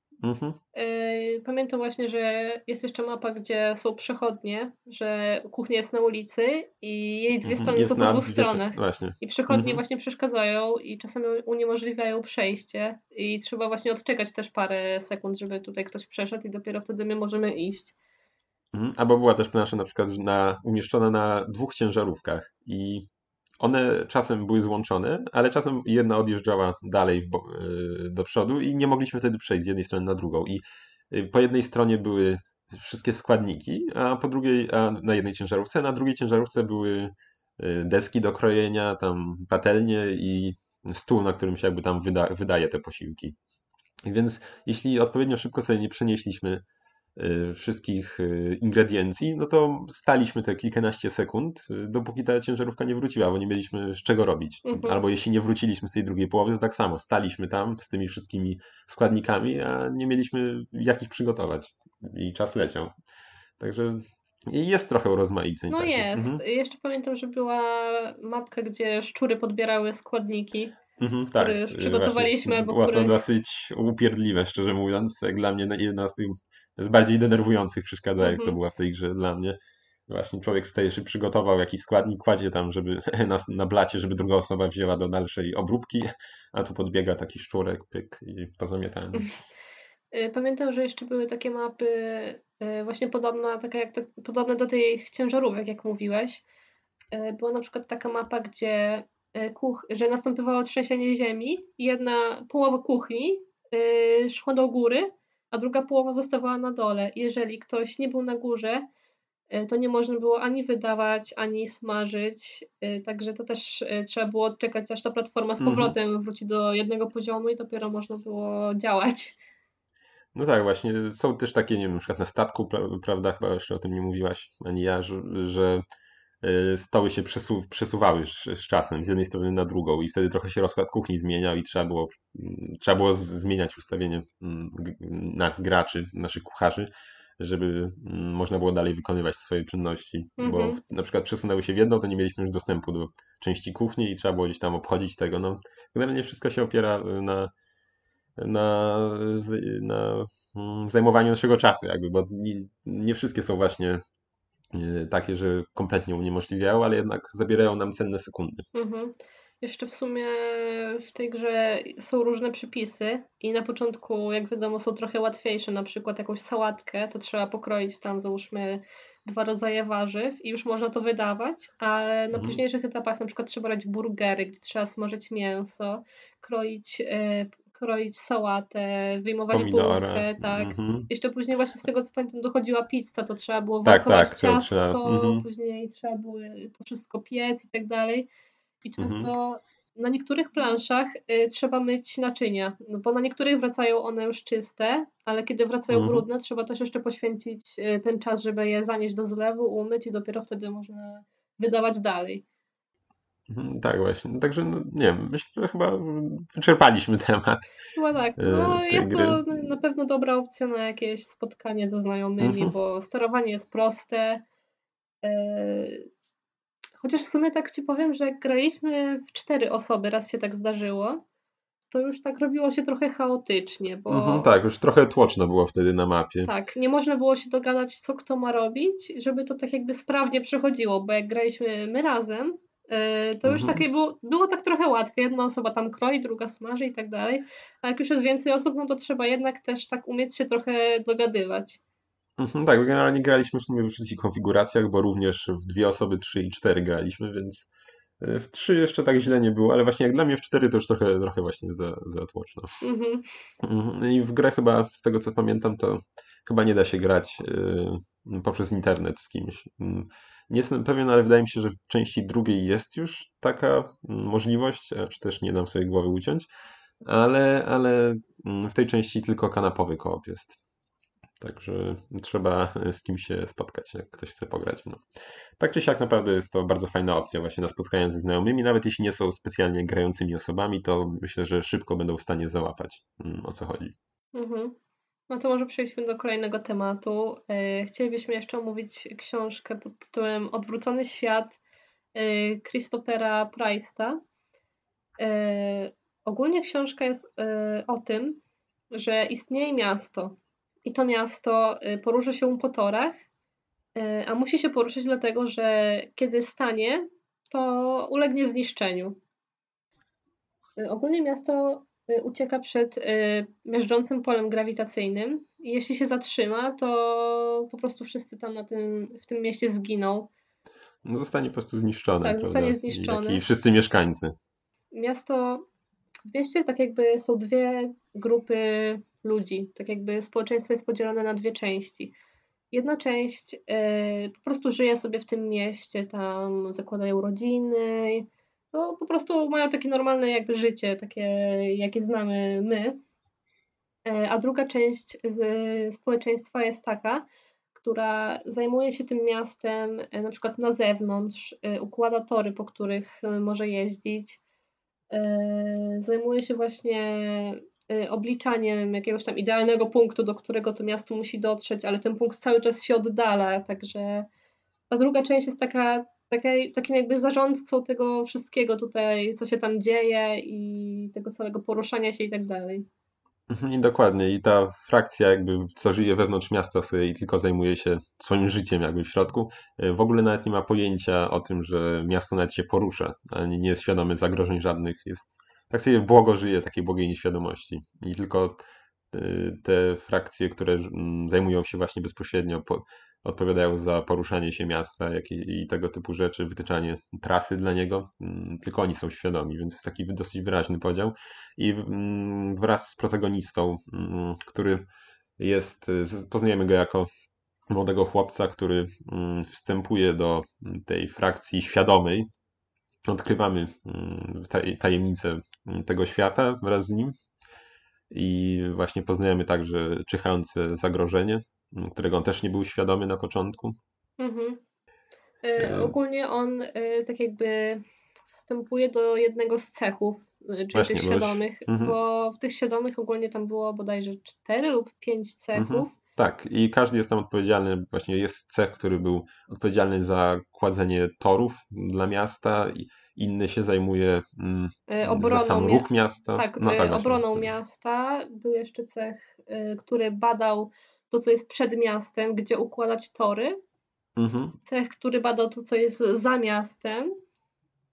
Mhm. Yy, pamiętam właśnie, że jest jeszcze mapa, gdzie są przechodnie, że kuchnia jest na ulicy i jej dwie mhm. strony jest są po dwóch stronach. Właśnie. I przechodnie mhm. właśnie przeszkadzają i czasami uniemożliwiają przejście i trzeba właśnie odczekać też parę sekund, żeby tutaj ktoś przeszedł i dopiero wtedy my możemy iść. Mhm. Albo była też plansza na przykład na, umieszczona na dwóch ciężarówkach i one czasem były złączone, ale czasem jedna odjeżdżała dalej y, do przodu i nie mogliśmy wtedy przejść z jednej strony na drugą. I y, po jednej stronie były wszystkie składniki, a po drugiej, a na jednej ciężarówce, na drugiej ciężarówce były y, deski do krojenia, tam patelnie i stół, na którym się jakby tam wyda, wydaje te posiłki. Więc jeśli odpowiednio szybko sobie nie przenieśliśmy wszystkich y, ingrediencji, no to staliśmy te kilkanaście sekund, y, dopóki ta ciężarówka nie wróciła, bo nie mieliśmy z czego robić. Mhm. Albo jeśli nie wróciliśmy z tej drugiej połowy, to tak samo, staliśmy tam z tymi wszystkimi składnikami, a nie mieliśmy jak ich przygotować i czas leciał. Także jest trochę rozmaiceń. No jest. Mhm. Jeszcze pamiętam, że była mapka, gdzie szczury podbierały składniki. Mhm, tak, które już przygotowaliśmy, albo Było to dosyć upierdliwe, szczerze mówiąc. Jak dla mnie jedna z tych z bardziej denerwujących przeszkadzajek -hmm. to była w tej grze dla mnie. Właśnie człowiek staje się przygotował jakiś składnik, kładzie tam, żeby na, na blacie, żeby druga osoba wzięła do dalszej obróbki, a tu podbiega taki szczurek, pyk i pozamiatany. Y, pamiętam, że jeszcze były takie mapy y, właśnie podobne, takie jak te, podobne do tych ciężarówek, jak mówiłeś. Y, była na przykład taka mapa, gdzie kuch, że następowało trzęsienie ziemi i jedna połowa kuchni szła do góry, a druga połowa zostawała na dole. Jeżeli ktoś nie był na górze, e, to nie można było ani wydawać, ani smażyć. E, także to też e, trzeba było czekać, aż ta platforma z mhm. powrotem wróci do jednego poziomu i dopiero można było działać. No tak, właśnie. Są też takie, nie wiem, na przykład na statku, prawda, chyba jeszcze o tym nie mówiłaś, ani ja, że, że stoły się przesu przesuwały z, czasem z jednej strony na drugą i wtedy trochę się rozkład kuchni zmieniał i trzeba było, mm, trzeba było zmieniać ustawienie mm, nas graczy, naszych kucharzy, żeby mm, można było dalej wykonywać swoje czynności, mm -hmm. bo mhm. na przykład przesunęły się w jedną, to nie mieliśmy już dostępu do części kuchni i trzeba było gdzieś tam obchodzić tego. No, generalnie wszystko się opiera na, na, na zajmowaniu naszego czasu jakby, bo nie, nie wszystkie są właśnie takie, że kompletnie uniemożliwiają, ale jednak zabierają nam cenne sekundy. Mhm. Jeszcze w sumie w tej grze są różne przypisy i na początku, jak wiadomo, są trochę łatwiejsze, na przykład jakąś sałatkę, to trzeba pokroić tam załóżmy dwa rodzaje warzyw i już można to wydawać, ale na mhm. późniejszych etapach na przykład trzeba brać burgery, gdzie trzeba smażyć mięso, kroić e, kroić sałatę, wyjmować Pomidora. bułkę, tak. Mhm. Jeszcze później właśnie z tego co pamiętam dochodziła pizza, to trzeba było tak, tak, ciasto, trzeba. Mhm. później trzeba było to wszystko piec i tak dalej. I często mhm. na niektórych planszach y, trzeba myć naczynia, no bo na niektórych wracają one już czyste, ale kiedy wracają brudne, trzeba też jeszcze poświęcić y, ten czas, żeby je zanieść do zlewu, umyć i dopiero wtedy można wydawać dalej. Mhm, tak, właśnie. No, także, no, nie wiem, myślę, że chyba wyczerpaliśmy temat. Chyba tak. No, jest gry. to na pewno dobra opcja na jakieś spotkanie ze znajomymi, mhm. bo sterowanie jest proste. E, chociaż w sumie tak ci powiem, że jak graliśmy w cztery osoby, raz się tak zdarzyło, to już tak robiło się trochę chaotycznie, bo... Mhm, tak, już trochę tłoczno było wtedy na mapie. Tak, nie można było się dogadać, co kto ma robić, żeby to tak jakby sprawnie przechodziło, bo jak graliśmy my razem, E, to już mhm. takie było, było tak trochę łatwiej. Jedna osoba tam kroi, druga smaży i tak dalej. A jak już jest więcej osób, no to trzeba jednak też tak umieć się trochę dogadywać. Mhm, tak, generalnie graliśmy w sumie we wszystkich konfiguracjach, bo również w dwie osoby, trzy i cztery graliśmy, więc e, w trzy jeszcze tak źle nie było, ale właśnie jak dla mnie w cztery to już trochę, trochę właśnie za, za tłoczno. Mhm. mhm. I w grę chyba, z tego co pamiętam, to chyba nie da się grać y, poprzez internet z kimś. Mm, nie jestem pewien, ale wydaje mi się, że w części drugiej jest już taka mm, możliwość, czy też nie dam sobie głowy uciąć, ale, ale mm, w tej części tylko kanapowy koop jest. Także trzeba z kim się spotkać, jak ktoś chce pograć. No. Tak czy siak naprawdę jest to bardzo fajna opcja właśnie na spotkania ze znajomymi, nawet jeśli nie są specjalnie grającymi osobami, to myślę, że szybko będą w stanie załapać o co chodzi. Mhm. No to może przejdźmy do kolejnego tematu. E, chcielibyśmy jeszcze omówić książkę pod tytułem Odwrócony świat e, Christophera Price'a. E, ogólnie książka jest o tym, że istnieje miasto i to miasto porusza się po torach, a musi się poruszać dlatego, że kiedy stanie, to ulegnie zniszczeniu. Ogólnie miasto ucieka przed y, miażdżącym polem grawitacyjnym. I jeśli się zatrzyma, to po prostu wszyscy tam na tym, w tym mieście zginą. No zostanie po prostu zniszczone. Tak, prawda? zostanie zniszczone. I wszyscy mieszkańcy. Miasto, w mieście tak jakby są dwie grupy ludzi. Tak jakby społeczeństwo jest podzielone na dwie części. Jedna część y, po prostu żyje sobie w tym mieście, tam zakładają rodziny, no po prostu mają takie normalne jakby życie, takie jakie znamy my. E, a druga część z społeczeństwa jest taka, która zajmuje się tym miastem e, na przykład na zewnątrz, e, układa tory, po których może jeździć, zajmuje się właśnie obliczaniem jakiegoś tam idealnego punktu, do którego to miasto musi dotrzeć, ale ten punkt cały czas się oddala, także ta druga część jest taka takie, takim jakby zarządcą tego wszystkiego tutaj, co się tam dzieje i tego całego poruszania się i tak dalej. Mhm, I dokładnie. I ta frakcja jakby, co żyje wewnątrz miasta sobie i tylko zajmuje się swoim życiem jakby w środku, e, w ogóle nawet nie ma pojęcia o tym, że miasto nawet się porusza, ani nie jest świadomy zagrożeń żadnych. Jest, tak sobie błogo żyje, takiej błogiej nieświadomości. I tylko e, te frakcje, które mm, zajmują się właśnie bezpośrednio odpowiadają za poruszanie się miasta jak i, i tego typu rzeczy, wytyczanie trasy dla niego, mm, tylko oni są świadomi, więc jest taki dosyć wyraźny podział. I mm, wraz z protagonistą, mm, który jest, poznajemy go jako młodego chłopca, który wstępuje do tej frakcji świadomej. Odkrywamy tajemnicę tego świata wraz z nim i właśnie poznajemy także czyhające zagrożenie, którego on też nie był świadomy na początku. Mhm. E, ogólnie on e, tak jakby wstępuje do jednego z cechów, e, czyli Właśnie, tych świadomych, mhm. bo w tych świadomych ogólnie tam było bodajże cztery lub pięć cechów. Mhm. Tak, i każdy jest tam odpowiedzialny, właśnie jest cech, który był odpowiedzialny za kładzenie torów dla miasta, inny się zajmuje mm, obroną za sam ruch miasta. Tak, no, tak obroną miasta. Był jeszcze cech, który badał to, co jest przed miastem, gdzie układać tory. Mhm. Cech, który badał to, co jest za miastem,